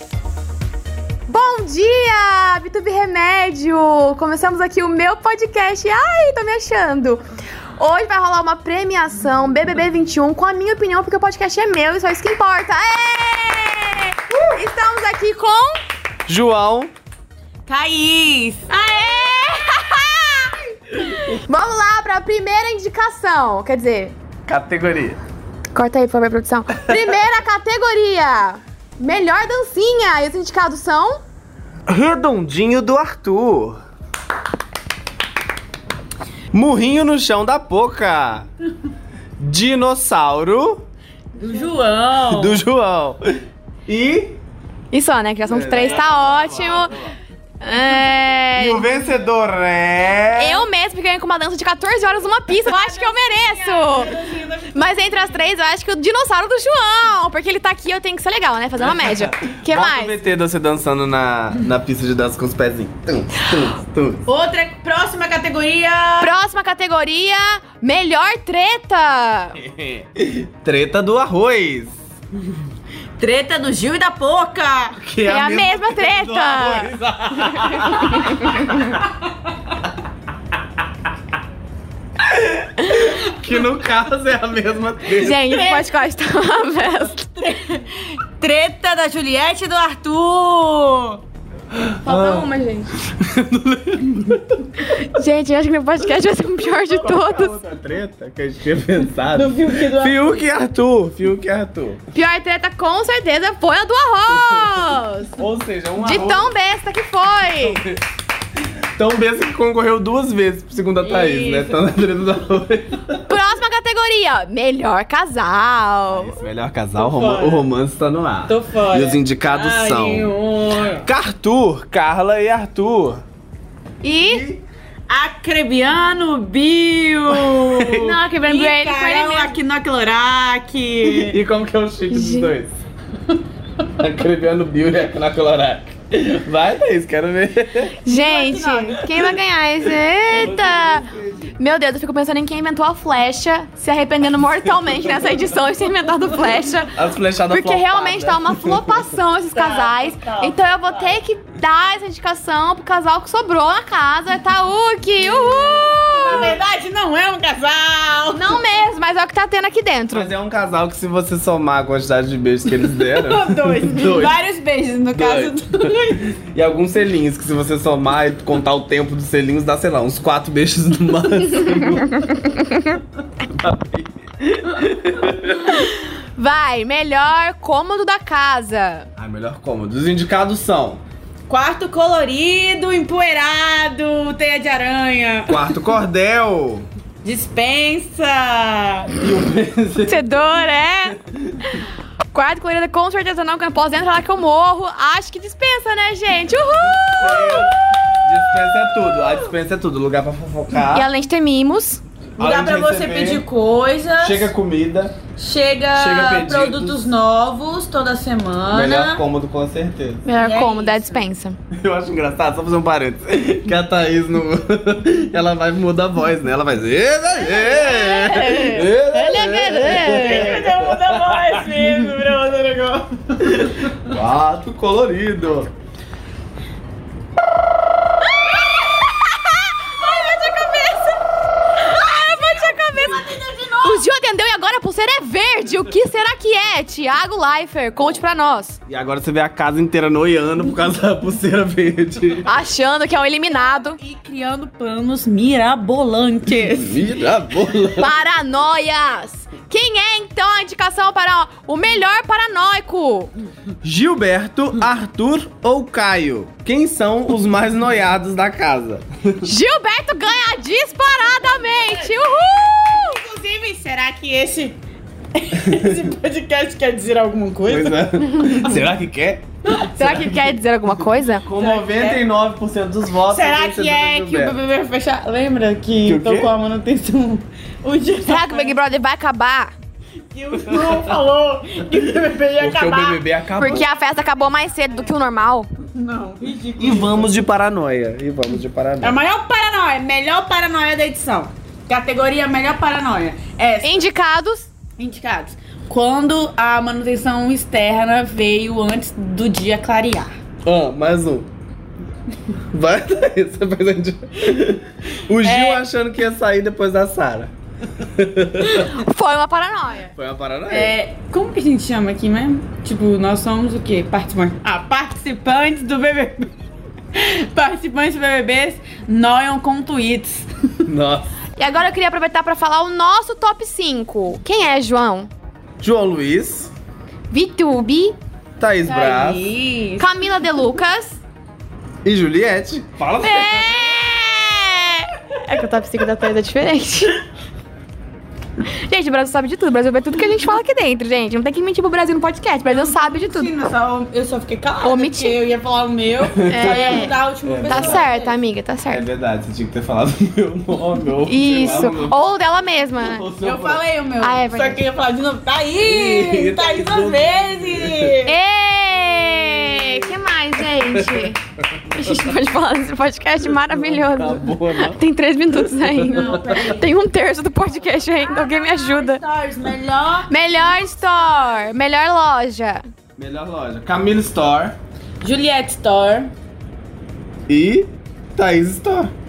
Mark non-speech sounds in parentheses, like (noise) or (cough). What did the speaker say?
Bom dia, Vitube Remédio! Começamos aqui o meu podcast. Ai, tô me achando! Hoje vai rolar uma premiação BBB 21 com a minha opinião, porque o podcast é meu e só isso que importa. Aê! Estamos aqui com João, Thaís! (laughs) Vamos lá para a primeira indicação. Quer dizer, categoria. corta aí, por favor, produção. Primeira categoria: Melhor dancinha. E os indicados são. Redondinho do Arthur. Murrinho no chão da Poca. Dinossauro Do João! do João. E, E só, né? Criação dos É. três tá ótimo. É. e o vencedor é. Eu mesmo que ganhei com uma dança de 14 horas numa pista, eu acho que eu mereço. Mas entre as três, eu acho que o dinossauro do João, porque ele tá aqui, eu tenho que ser legal, né? Fazer (laughs) uma média. que Bota mais? o VT de você dançando na, na pista de dança com os pezinhos. Tum, tum, tum. Outra próxima categoria! Próxima categoria: Melhor treta. Treta do arroz. Treta do Gil e da Poca! Que É a mesma do treta. (laughs) arroz. que no caso é a mesma treta. Gente, o podcast tá uma festa. Treta da Juliette e do Arthur! Falta Ah. uma, gente. (laughs) gente, eu acho que meu podcast vai ser o pior de Qual todos. outra treta que a gente tinha pensado. Do Fiuk do Arthur. Fiuk e Arthur. Pior treta, com certeza, foi a do arroz. Ou seja, um De arroz tão besta que foi. tão besta que concorreu duas vezes, segundo a Thaís, né? Tá na treta do arroz. Próxima categoria: Melhor casal. Esse melhor casal, roman- o romance tá no ar. Tô fora. E os indicados são... Cartur, Carla e Arthur. E. Acrebiano (laughs) Bio! Não, quebrando é ele foi ele Micael mesmo. Aquinoclorac! E como que é o chip dos Gente. dois? (laughs) Acrebiano Bill e na Colorac. Vai, Thaís, quero ver. Gente, quem vai ganhar esse? Eita! Meu Deus, eu fico pensando em quem inventou a flecha, se arrependendo mortalmente nessa edição de ter inventado flecha. As flechadas Porque flopadas. realmente tá uma flopação esses casais. Então eu vou ter que dar essa indicação pro casal que sobrou na casa. Taúque! (laughs) Na Uhul! verdade, não é um casal! Não mesmo, mas é o que tá tendo aqui dentro. Mas é um casal que se você somar a quantidade de beijos que eles deram... (laughs) Dois. (laughs) Dois. Vários beijos, no caso. Dois. E alguns selinhos que se você somar e contar o tempo dos selinhos, dá, sei lá, uns quatro beijos no máximo. Vai, melhor cômodo da casa. (laughs) Ai, melhor cômodo. Os indicados são... Quarto colorido, empoeirado, teia de aranha, Quarto Cordel. um dispensa. (laughs) Vencedor é. Quarto colorida, com certeza não, que eu posso entrar lá que eu morro. Acho que dispensa, né, gente? Uhul! Dispensa é tudo. A dispensa é tudo. Lugar pra fofocar. E além de ter mimos, Lugar Além de pra você receber, pedir coisas. Chega comida. chega chega pedidos. produtos novos toda semana. Melhor cômodo, com certeza. melhor E é cômodo é a isso. dispensa. Eu acho engraçado, só fazer um parênteses. (laughs) Que a Thaís não. Ela vai mudar a voz, né? Ela vai dizer. "Eba, ê, É. ê, ê, ê". Então voz mesmo pra fazer negócio. Quarto colorido. Ai, eu bati a cabeça! O Gil atendeu e agora a pulseira é verde. O que será que é? Tiago Leifert, conte pra nós. E agora você vê a casa inteira noiando por causa da pulseira (laughs) verde. Achando que é um eliminado. E criando planos mirabolantes. Vira bola. Paranoias! Quem é então a indicação para o melhor paranoico? Gilberto, Arthur ou Caio? Quem são os mais noiados da casa? Gilberto ganha disparadamente! Uhul! Inclusive, será que esse (laughs) esse podcast quer dizer alguma Pois coisa? é. Será que quer? Será que quer dizer alguma coisa? Com 99% dos votos. Será que é que o BBB vai fechar? Lembra que, Que o quê? tocou a manutenção? (laughs) O dia Será que o Big Brother vai acabar? que o João falou que o BBB ia Porque o acabar? BBB acabou. Porque a festa acabou mais cedo do que o normal. Não, ridículo. E vamos de paranoia. E vamos de É a paranoia. maior paranoia, melhor paranoia da edição. Categoria melhor paranoia. É, Indicados. indicados. Quando a manutenção externa veio antes do dia clarear. Ó, mais um. Vai (laughs) daí, você faz a gente- O Gil É. achando que ia sair depois da Sara. Foi uma paranoia. Foi uma paranoia. É, como que a gente chama aqui mesmo? Tipo, nós somos o quê? Participantes. Ah, participantes do BBB. (laughs) participantes do BBBs noiam com tweets. Nossa. E agora eu queria aproveitar pra falar o nosso top 5. Quem é, João? João Luiz, Vitube, Thaís Braz Thaís. Camila De Lucas. e Juliette. Fala sério. É! É que o top 5 da Thaís é diferente. (laughs) Gente, o Brasil sabe de tudo. O Brasil vê tudo que a gente fala aqui dentro, gente. Não tem que mentir pro Brasil no podcast. O Brasil sabe de tudo. Sim, eu só, eu só fiquei calada. Omiti. porque Eu ia falar (laughs) o meu, só ia mudar a última É. pessoa. Tá certo, amiga, tá É certo. verdade, você tinha que ter falado (laughs) meu nome. ou sei lá Isso. o nome. Ou dela mesma. né? Ou seu Eu nome. falei o meu. Ah, é só verdade. que eu ia falar de novo. Ih, Thaís! Thaís Thaís duas duas vezes! Ê! Que mais, gente? A gente pode falar desse podcast maravilhoso. Tá bom, né? Tem três minutos ainda. Tem um terço do podcast ainda. Alguém me ajuda. Stories, melhor. Melhor store, melhor loja. Melhor loja. Camilo Store Juliette Store. e Thaís Store.